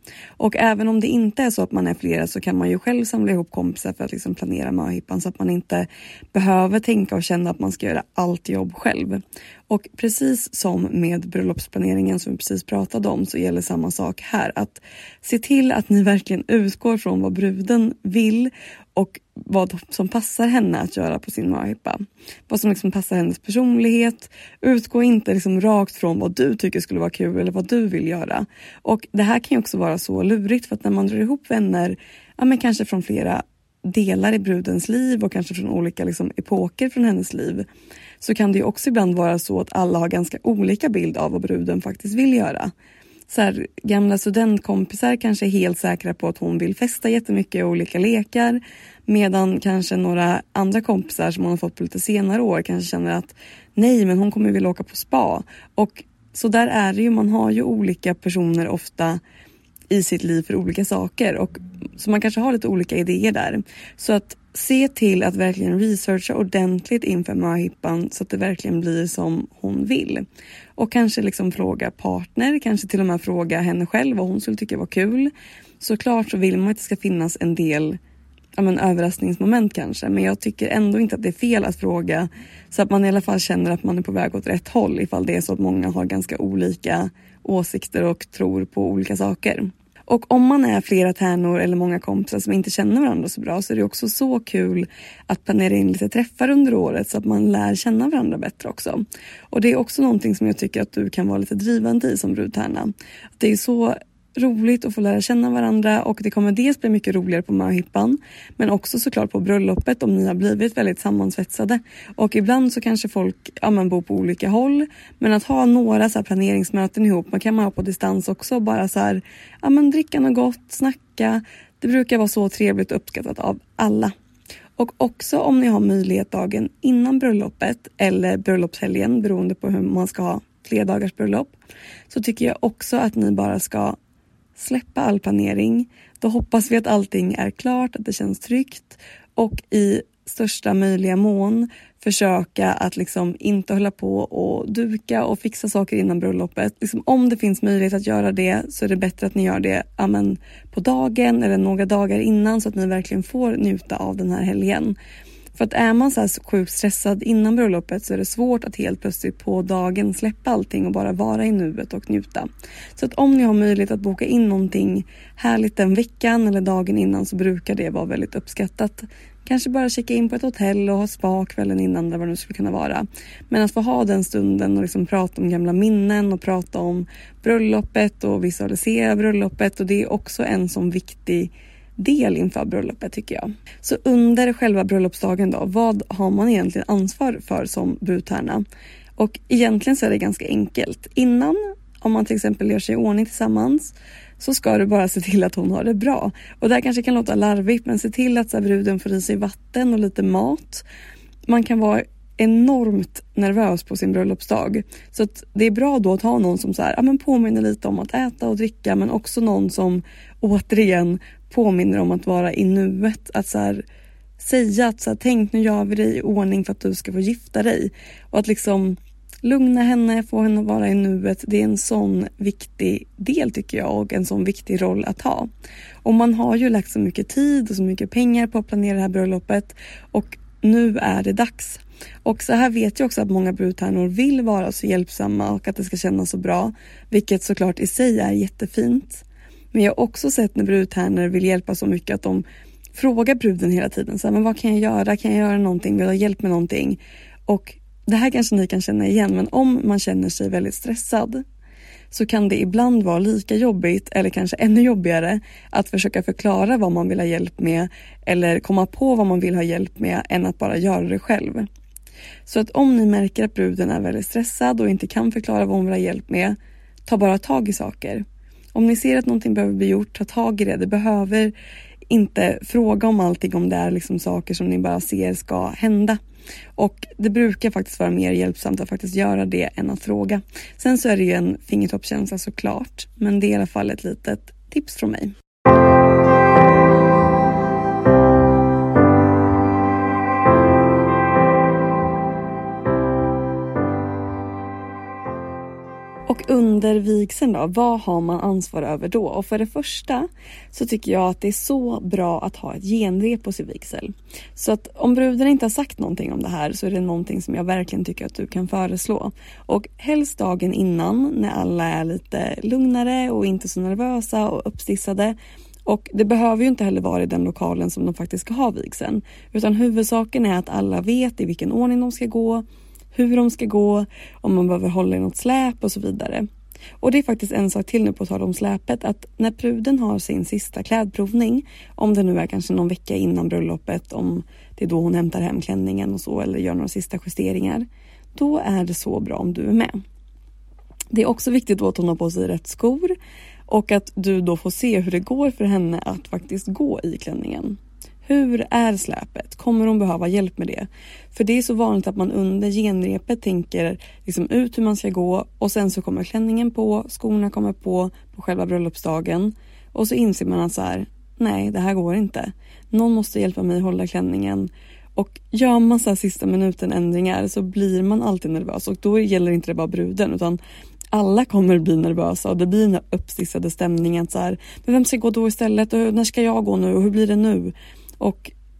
Och även om det inte är så att man är flera så kan man ju själv samla ihop kompisar för att liksom planera möhippan så att man inte behöver tänka och känna att man ska göra allt jobb själv. Och precis som med bröllopsplaneringen som vi precis pratade om så gäller samma sak här. Att se till att ni verkligen utgår från vad bruden vill och vad som passar henne att göra på sin möhippa. Vad som liksom passar hennes personlighet. Utgå inte liksom rakt från vad du tycker skulle vara kul eller vad du vill göra. Och det här kan ju också vara så lurigt för att när man drar ihop vänner, ja men kanske från flera delar i brudens liv och kanske från olika liksom, epoker från hennes liv så kan det ju också ibland vara så att alla har ganska olika bild av vad bruden faktiskt vill göra. Så här, gamla studentkompisar kanske är helt säkra på att hon vill festa jättemycket och olika lekar medan kanske några andra kompisar som hon har fått på lite senare år kanske känner att nej, men hon kommer vilja åka på spa. Och så där är det ju, man har ju olika personer ofta i sitt liv för olika saker och så man kanske har lite olika idéer där. Så att se till att verkligen researcha ordentligt inför möhippan så att det verkligen blir som hon vill. Och kanske liksom fråga partner, kanske till och med fråga henne själv vad hon skulle tycka var kul. Såklart så vill man att det ska finnas en del ja, men, överraskningsmoment kanske men jag tycker ändå inte att det är fel att fråga så att man i alla fall känner att man är på väg åt rätt håll ifall det är så att många har ganska olika åsikter och tror på olika saker. Och om man är flera tärnor eller många kompisar som inte känner varandra så bra så är det också så kul att planera in lite träffar under året så att man lär känna varandra bättre också. Och det är också någonting som jag tycker att du kan vara lite drivande i som brudtärna. Det är så roligt att få lära känna varandra och det kommer dels bli mycket roligare på möhippan men också såklart på bröllopet om ni har blivit väldigt sammansvetsade. Och ibland så kanske folk ja, men bor på olika håll men att ha några så planeringsmöten ihop, man kan man ha på distans också bara så här, ja men dricka något gott, snacka. Det brukar vara så trevligt och uppskattat av alla. Och också om ni har möjlighet dagen innan bröllopet eller bröllopshelgen beroende på hur man ska ha flerdagars bröllop så tycker jag också att ni bara ska släppa all planering. Då hoppas vi att allting är klart, att det känns tryggt och i största möjliga mån försöka att liksom inte hålla på och duka och fixa saker innan bröllopet. Liksom om det finns möjlighet att göra det så är det bättre att ni gör det amen, på dagen eller några dagar innan så att ni verkligen får njuta av den här helgen. För att är man så här sjukt stressad innan bröllopet så är det svårt att helt plötsligt på dagen släppa allting och bara vara i nuet och njuta. Så att om ni har möjlighet att boka in någonting härligt den veckan eller dagen innan så brukar det vara väldigt uppskattat. Kanske bara checka in på ett hotell och ha spa kvällen innan eller vad det nu skulle kunna vara. Men att få ha den stunden och liksom prata om gamla minnen och prata om bröllopet och visualisera bröllopet och det är också en sån viktig del inför bröllopet tycker jag. Så under själva bröllopsdagen då, vad har man egentligen ansvar för som brudtärna? Och egentligen så är det ganska enkelt. Innan, om man till exempel gör sig i ordning tillsammans, så ska du bara se till att hon har det bra. Och det här kanske kan låta larvigt, men se till att så här, bruden får i sig vatten och lite mat. Man kan vara enormt nervös på sin bröllopsdag. Så att det är bra då att ha någon som så här, ja, men påminner lite om att äta och dricka men också någon som återigen påminner om att vara i nuet. Att så här, säga att så här, tänk nu gör vi det i ordning för att du ska få gifta dig. Och att liksom lugna henne, få henne att vara i nuet. Det är en sån viktig del tycker jag och en sån viktig roll att ha. Och man har ju lagt så mycket tid och så mycket pengar på att planera det här bröllopet och nu är det dags. Och så här vet jag också att många brudtärnor vill vara så hjälpsamma och att det ska kännas så bra, vilket såklart i sig är jättefint. Men jag har också sett när brudtärnor vill hjälpa så mycket att de frågar bruden hela tiden. Så här, men vad kan jag göra? Kan jag göra någonting? Vill du ha hjälp med någonting? Och det här kanske ni kan känna igen, men om man känner sig väldigt stressad så kan det ibland vara lika jobbigt eller kanske ännu jobbigare att försöka förklara vad man vill ha hjälp med eller komma på vad man vill ha hjälp med än att bara göra det själv. Så att om ni märker att bruden är väldigt stressad och inte kan förklara vad hon vill ha hjälp med, ta bara tag i saker. Om ni ser att någonting behöver bli gjort, ta tag i det. Det behöver inte fråga om allting om det är liksom saker som ni bara ser ska hända. Och det brukar faktiskt vara mer hjälpsamt att faktiskt göra det än att fråga. Sen så är det ju en fingertoppskänsla såklart, men det är i alla fall ett litet tips från mig. Under vigseln då, vad har man ansvar över då? Och för det första så tycker jag att det är så bra att ha ett genrep på sin vigsel. Så att om bruden inte har sagt någonting om det här så är det någonting som jag verkligen tycker att du kan föreslå. Och helst dagen innan när alla är lite lugnare och inte så nervösa och uppstissade. Och det behöver ju inte heller vara i den lokalen som de faktiskt ska ha vigseln. Utan huvudsaken är att alla vet i vilken ordning de ska gå hur de ska gå, om man behöver hålla i något släp och så vidare. Och det är faktiskt en sak till nu på tal om släpet att när bruden har sin sista klädprovning, om det nu är kanske någon vecka innan bröllopet, om det är då hon hämtar hem klänningen och så eller gör några sista justeringar, då är det så bra om du är med. Det är också viktigt då att hon har på sig rätt skor och att du då får se hur det går för henne att faktiskt gå i klänningen. Hur är släpet? Kommer hon behöva hjälp med det? För det är så vanligt att man under genrepet tänker liksom ut hur man ska gå och sen så kommer klänningen på, skorna kommer på på själva bröllopsdagen och så inser man att så här, nej det här går inte. Någon måste hjälpa mig hålla klänningen och gör man så här sista minuten ändringar så blir man alltid nervös och då gäller inte det bara bruden utan alla kommer bli nervösa och det blir den här uppstissade stämningen. Så här, men vem ska gå då istället? Och när ska jag gå nu? Och hur blir det nu? Och